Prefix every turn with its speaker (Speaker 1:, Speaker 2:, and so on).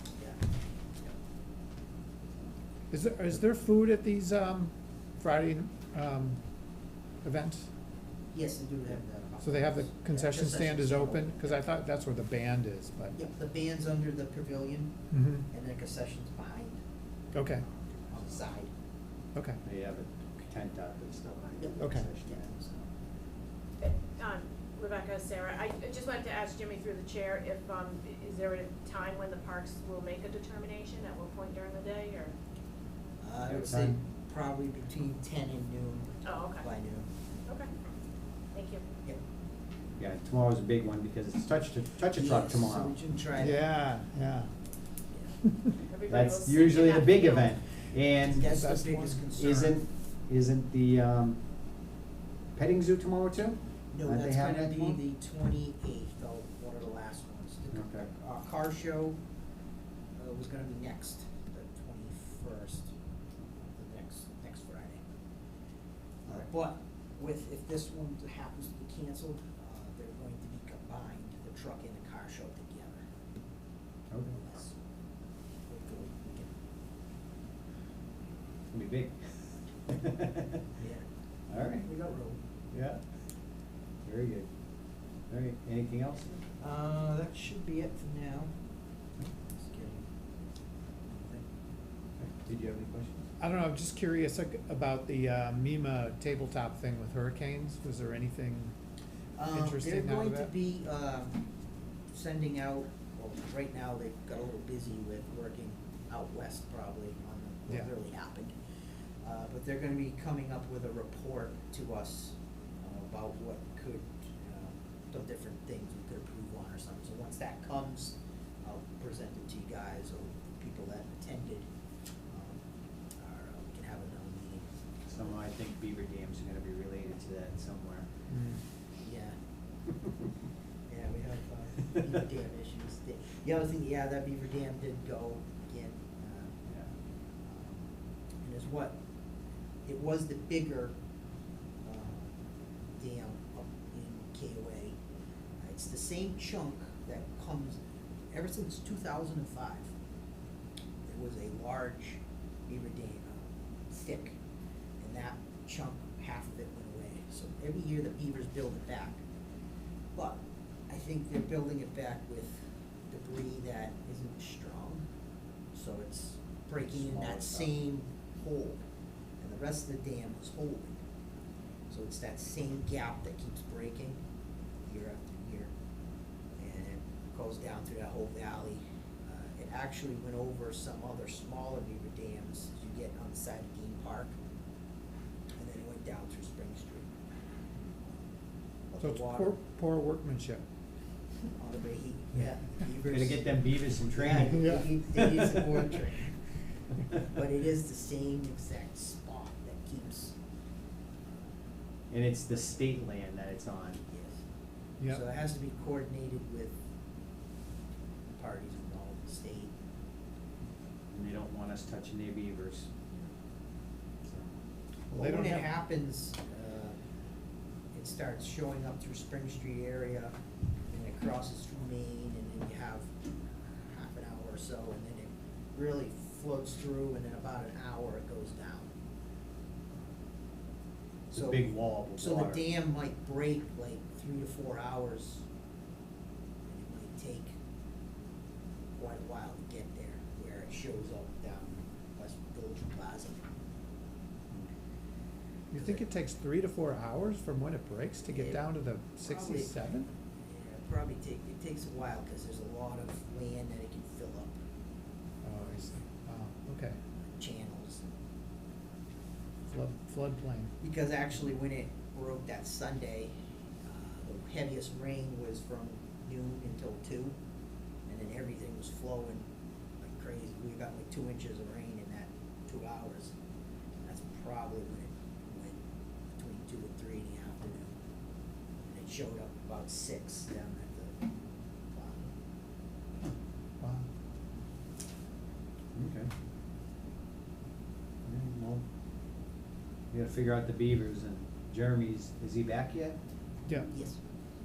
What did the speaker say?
Speaker 1: yeah.
Speaker 2: Is there, is there food at these, um, Friday, um, events?
Speaker 1: Yes, they do have that.
Speaker 2: So they have the
Speaker 1: Yeah,
Speaker 2: concession stand is
Speaker 1: concession
Speaker 2: open, cause I thought that's where the band is, but.
Speaker 1: Yep, the band's under the pavilion
Speaker 2: Mhm.
Speaker 1: and the concession's behind,
Speaker 2: okay,
Speaker 1: on the side.
Speaker 2: okay,
Speaker 3: They have a tent out that's not behind
Speaker 1: Yep.
Speaker 3: the
Speaker 2: Okay.
Speaker 3: concession
Speaker 1: Yeah,
Speaker 3: stand.
Speaker 1: so.
Speaker 4: Um, Rebecca, Sarah, I I just wanted to ask Jimmy through the chair if, um, is there a time when the parks will make a determination, at what point during the day, or?
Speaker 1: uh, I
Speaker 3: Yeah,
Speaker 1: would say
Speaker 3: time.
Speaker 1: probably between ten and noon,
Speaker 4: Oh, okay,
Speaker 1: by noon.
Speaker 4: okay, thank you.
Speaker 1: Yep.
Speaker 3: Yeah, tomorrow's a big one because it's touch to, touch a truck
Speaker 1: Yes, so
Speaker 3: tomorrow.
Speaker 1: we can try that.
Speaker 2: yeah, yeah.
Speaker 1: Yeah.
Speaker 4: Everybody will
Speaker 3: That's
Speaker 4: see you
Speaker 3: usually
Speaker 4: in
Speaker 3: the
Speaker 4: that
Speaker 3: big
Speaker 4: field.
Speaker 3: event. And
Speaker 1: That's
Speaker 2: That's
Speaker 1: the biggest
Speaker 2: one.
Speaker 1: concern.
Speaker 3: isn't, isn't the, um, petting zoo tomorrow too?
Speaker 1: No,
Speaker 3: Aren't they
Speaker 1: that's
Speaker 3: having
Speaker 1: gonna
Speaker 3: that
Speaker 1: be
Speaker 3: tomorrow?
Speaker 1: the twenty-eighth, one of the last ones. The
Speaker 3: Okay.
Speaker 1: Uh, car show, uh, was gonna be next, the twenty-first, the next, next Friday. Uh,
Speaker 3: Alright.
Speaker 1: But with, if this one happens to be canceled, uh, they're going to be combined, the truck and the car show together.
Speaker 3: Okay.
Speaker 1: Unless, hopefully, we can,
Speaker 3: It's gonna be big.
Speaker 1: yeah,
Speaker 3: All right,
Speaker 1: we got room.
Speaker 3: yeah. Very good. All right, anything else?
Speaker 1: Uh, that should be it for now. Just kidding.
Speaker 3: Did you have any questions?
Speaker 2: I don't know, I'm just curious ag- about the, uh, MEMA tabletop thing with hurricanes, was there anything?
Speaker 1: Um,
Speaker 2: Interesting now
Speaker 1: They're going
Speaker 2: that-
Speaker 1: to be, um, sending out, well, right now they've got a little busy with working out west probably on the- what
Speaker 2: Yeah.
Speaker 1: really happened. Uh, but they're gonna be coming up with a report to us uh, about what could, uh, the different things we could improve on or something. So once that comes, I'll present it to you guys or the people that attended, um, or uh, we can have another meeting.
Speaker 3: Somehow I think Beaver Dam's gonna be related to that somewhere.
Speaker 2: Mm,
Speaker 1: Yeah. Yeah, we have uh, beaver dam issues. The- The other thing, yeah, that beaver dam did go again. uh,
Speaker 3: Yeah.
Speaker 1: um, And is what, it was the bigger um, dam up in KOA. It's the same chunk that comes, ever since two thousand and five, there was a large beaver dam, uh, thick, and that chunk, half of it went away. So every year the beavers build it back. But I think they're building it back with debris that isn't strong, so it's breaking in
Speaker 3: Smaller
Speaker 1: that
Speaker 3: stuff.
Speaker 1: same hole. And the rest of the dam was holding. So it's that same gap that keeps breaking year after year. And it goes down through that whole valley. Uh, It actually went over some other smaller beaver dams as you get on the side of Dean Park. And then it went down through Spring Street. But
Speaker 2: So
Speaker 1: the
Speaker 2: it's
Speaker 1: water-
Speaker 2: poor, poor workmanship.
Speaker 1: on the Bahie, yeah.
Speaker 3: Gotta get them beavers some training.
Speaker 1: Yeah, they need- they need some more training. But
Speaker 3: But
Speaker 1: it is the same exact spot that keeps,
Speaker 3: And it's the state land that it's on.
Speaker 1: yes.
Speaker 2: Yeah.
Speaker 1: So it has to be coordinated with parties involved, the state.
Speaker 3: And they don't want us touching their beavers.
Speaker 2: Well, they
Speaker 1: Well, when
Speaker 2: don't
Speaker 1: it
Speaker 2: have-
Speaker 1: happens, uh, it starts showing up through Spring Street area, and it crosses through Maine, and then you have half an hour or so, and then it really floats through, and in about an hour, it goes down.
Speaker 3: It's a
Speaker 1: So,
Speaker 3: big wall of
Speaker 1: so
Speaker 3: water.
Speaker 1: the dam might break like three to four hours, and it might take quite a while to get there, where it shows up down West Village Plaza.
Speaker 2: You think it takes three to four hours from when it breaks to get
Speaker 1: It
Speaker 2: down to the
Speaker 1: probably-
Speaker 2: sixty-seven?
Speaker 1: Yeah, it probably take, it takes a while, cause there's a lot of land that it can fill up,
Speaker 2: Oh, I see, wow, okay,
Speaker 1: channels.
Speaker 2: flood, floodplain,
Speaker 1: Because actually, when it broke that Sunday, uh, the heaviest rain was from noon until two, and then everything was flowing like crazy. We got like two inches of rain in that two hours. That's probably when it went between two and three in the afternoon. And it showed up about six down at the bottom.
Speaker 2: wow.
Speaker 3: Okay. Yeah, well, we gotta figure out the beavers and Jeremy's, is he back yet?
Speaker 2: Yeah,
Speaker 1: Yes.